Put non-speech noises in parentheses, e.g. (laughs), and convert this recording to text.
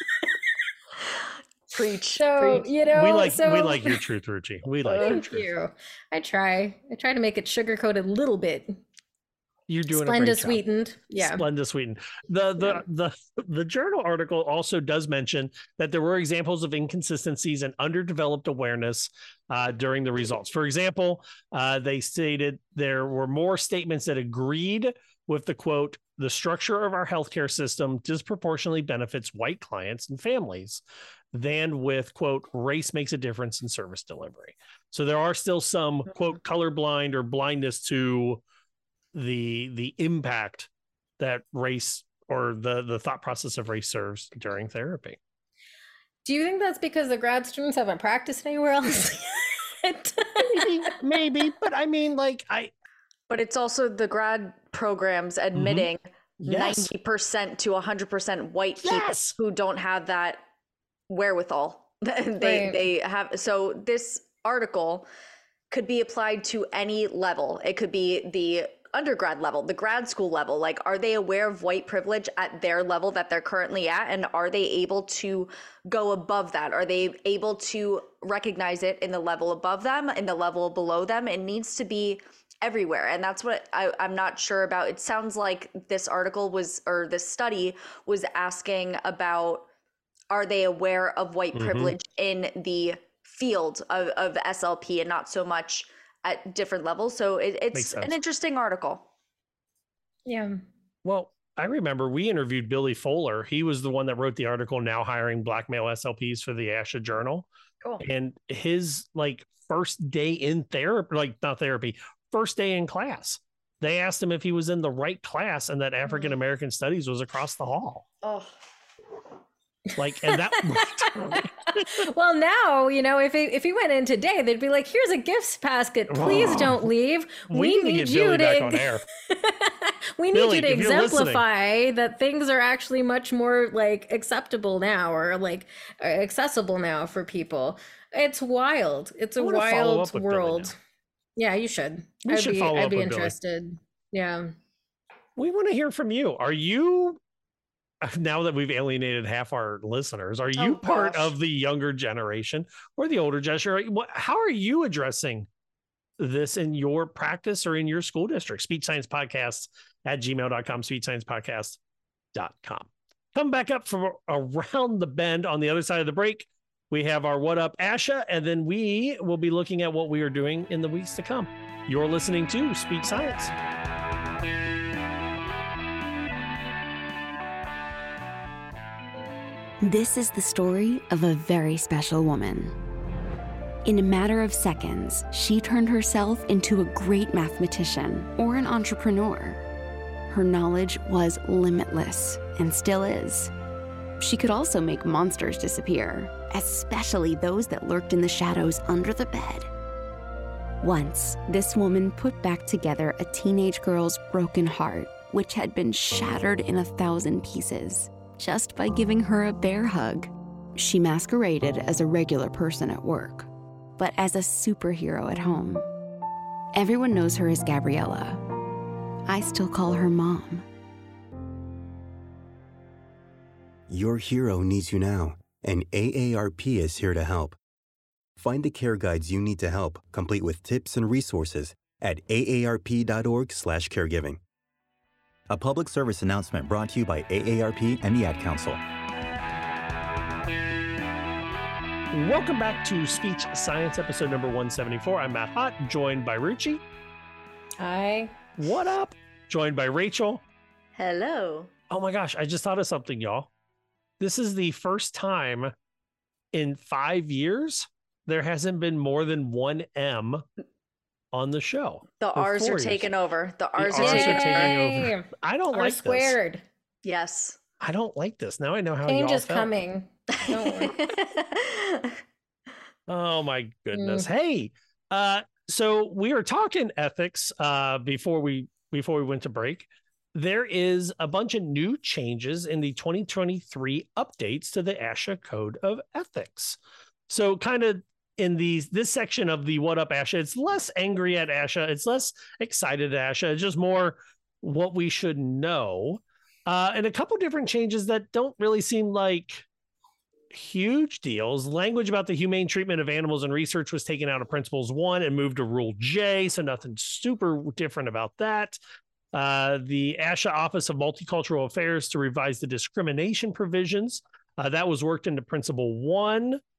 Preach. so preach. you know we like so we like your truth, Ruchi. We like your Thank truth. you. I try. I try to make it sugar coated a little bit. You're doing a Splenda great job. sweetened. Yeah. Splenda sweetened. The the the the journal article also does mention that there were examples of inconsistencies and underdeveloped awareness uh, during the results. For example, uh, they stated there were more statements that agreed with the quote, the structure of our healthcare system disproportionately benefits white clients and families than with quote, race makes a difference in service delivery. So there are still some quote colorblind or blindness to the the impact that race or the the thought process of race serves during therapy. Do you think that's because the grad students haven't practiced anywhere else? (laughs) yet? maybe, maybe, but I mean, like I But it's also the grad programs admitting Mm-hmm. Yes. ninety percent to hundred percent white people Yes. who don't have that wherewithal. (laughs) they Right. they have so this article could be applied to any level. It could be the undergrad level, the grad school level. Like, are they aware of white privilege at their level that they're currently at? And are they able to go above that? Are they able to recognize it in the level above them, in the level below them? It needs to be everywhere. And that's what I, I'm not sure about. It sounds like this article was, or this study was asking about are they aware of white Mhm. privilege in the field of, of SLP and not so much at different levels? So it, it's an interesting article. yeah. well, I remember we interviewed Billy Fuller. He was the one that wrote the article now hiring black male SLPs for the ASHA journal. Cool. And his like first day in therapy, like not therapy, first day in class. They asked him if he was in the right class and that mm-hmm. African American studies was across the hall. Oh. Like, and that (laughs) well, now you know if it, if he went in today, they'd be like, "Here's a gifts basket. Please Oh. don't leave. we, We, need need you to back on air. (laughs) we need Billy, you to listening. exemplify that things are actually much more like acceptable now or like uh, accessible now for people. It's wild. It's a wild up with Billy now. world. Yeah, you should. We I'd should be, follow I'd up be with Billy. interested. Yeah. We want to hear from you. Are you (laughs) now that we've alienated half our listeners? Are you Oh, part gosh. of the younger generation or the older generation? How are you addressing this in your practice or in your school district? Speech Science Podcast at gmail.com, speechsciencepodcast.com. Come back up from around the bend on the other side of the break. We have our What Up Asha, and then we will be looking at what we are doing in the weeks to come. You're listening to Speech Science. This is the story of a very special woman. In a matter of seconds, she turned herself into a great mathematician or an entrepreneur. Her knowledge was limitless and still is. She could also make monsters disappear, especially those that lurked in the shadows under the bed. Once, this woman put back together a teenage girl's broken heart, which had been shattered in a thousand pieces, just by giving her a bear hug. She masqueraded as a regular person at work, but as a superhero at home. Everyone knows her as Gabriella. I still call her mom. Your hero needs you now, and AARP is here to help. Find the care guides you need to help, complete with tips and resources at aarp.org/caregiving. A public service announcement brought to you by AARP and the Ad Council. Welcome back to Speech Science episode number 174. I'm Matt Hott, joined by Ruchi. Hi. What up? Joined by Rachel. Hello. Oh my gosh, I just thought of something, y'all. This is the first time in five years there hasn't been more than one M on the show. The R's are years. taken over. The R's, R's are are taken taking over. over. I don't R like squared. Yes. I don't like this. Now I know how Change y'all is felt. coming. (laughs) Oh my goodness. Mm. Hey, uh, so we were talking ethics uh before we before we went to break. There is a bunch of new changes in the 2023 updates to the ASHA Code of Ethics. So kind of in these this section of the what up ASHA, it's less angry at ASHA, it's less excited at ASHA, it's just more what we should know. Uh, and a couple different changes that don't really seem like huge deals. Language about the humane treatment of animals in research was taken out of Principles 1 and moved to Rule J, so nothing super different about that. Uh, the ASHA Office of Multicultural Affairs to revise the discrimination provisions. Uh, that was worked into Principle 1.